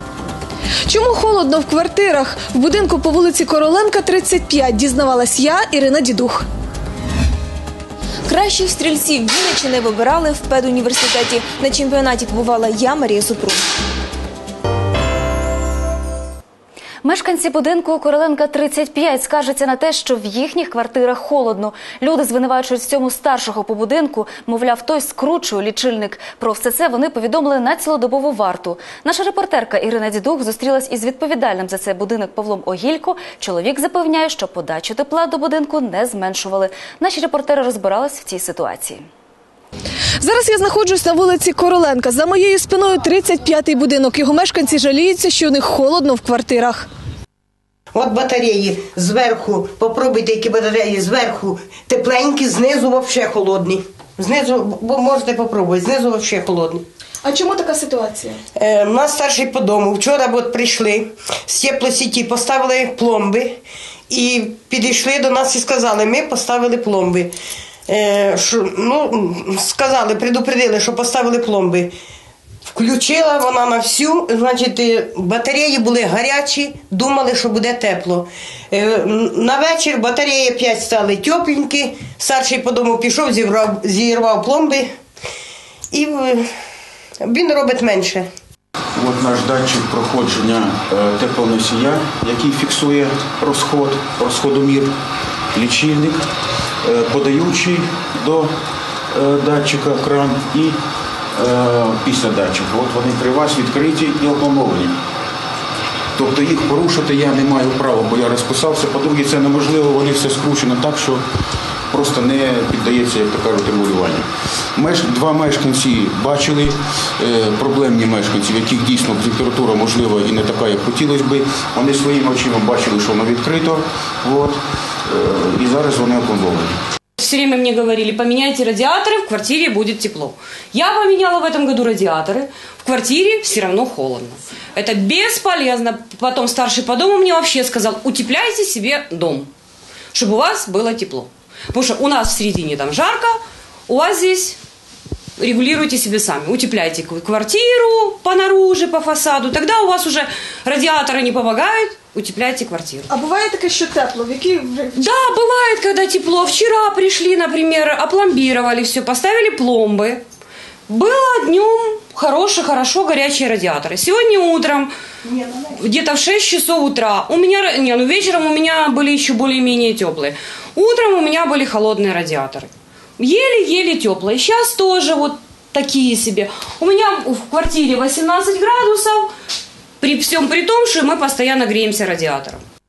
Чому холодно в квартирах? В будинку по вулиці Короленка, 35, дізнавалась я, Ірина Дідух. Кращих стрільців Вінниччини вибирали в педуніверситеті. На чемпіонаті побувала я, Марія Супрун. Мешканці будинку Короленка 35 скаржаться на те, що в їхніх квартирах холодно. Люди звинувачують в цьому старшого по будинку. Мовляв, той скручує лічильник. Про все це вони повідомили на цілодобову варту. Наша репортерка Ірина Дідух зустрілась із відповідальним за цей будинок Павлом Огілько. Чоловік запевняє, що подачу тепла до будинку не зменшували. Наші репортери розбирались в цій ситуації. Зараз я знаходжусь на вулиці Короленка. За моєю спиною 35-й будинок. Його мешканці жаліються, що у них холодно в квартирах. От батареї зверху, попробуйте, які батареї зверху тепленькі, знизу взагалі холодні. Знизу, бо можете попробувати, знизу взагалі холодні. А чому така ситуація? Е, у нас старший по дому. Вчора от прийшли з теплосіті, поставили пломби і підійшли до нас і сказали, ми поставили пломби. Е, що, ну, сказали, предупредили, що поставили пломби. Включила вона на всю, значить, е, батареї були гарячі, думали, що буде тепло. Е, На вечір батареї 5 стали тепленькі, старший по дому пішов, зірвав, зірвав пломби, і е, він робить менше. От наш датчик проходження теплоносія, який фіксує розход, розходомір, лічильник, подаючий до датчика кран і після датчика. От вони при вас відкриті і опломбовані. Тобто їх порушити я не маю права, бо я розписався. По-друге, це неможливо, вони все скручено так, що просто не піддається, як то кажуть, регулюванню. Меш... Два мешканці бачили, е, проблемні мешканці, в яких дійсно температура, можливо, і не така, як хотілося би. Вони своїми очима бачили, що воно відкрито. От, е, і зараз вони опломбовані. Все время мне говорили, поменяйте радиаторы, в квартире будет тепло. Я поменяла в этом году радиаторы, в квартире все равно холодно. Это бесполезно. Потом старший по дому мне вообще сказал, утепляйте себе дом, чтобы у вас было тепло. Потому что у нас в середине там жарко, у вас здесь регулируйте себе сами. Утепляйте кв- квартиру по наружу, по фасаду. Тогда у вас уже радиаторы не помогают, утепляйте квартиру. А буває таке, що тепло, в якій Да, бывает, когда тепло. Вчера пришли, например, опломбировали все, поставили пломбы. Было днем хорошие, хорошо горячие радиаторы. Сегодня утром, где-то в 6 часов утра, у меня, не, ну вечером у меня были еще более-менее теплые. Утром у меня были холодные радиаторы. Еле-еле теплые. Сейчас тоже вот такие себе. У меня в квартире 18 градусов, при всем при том, что мы постоянно греемся радиатором.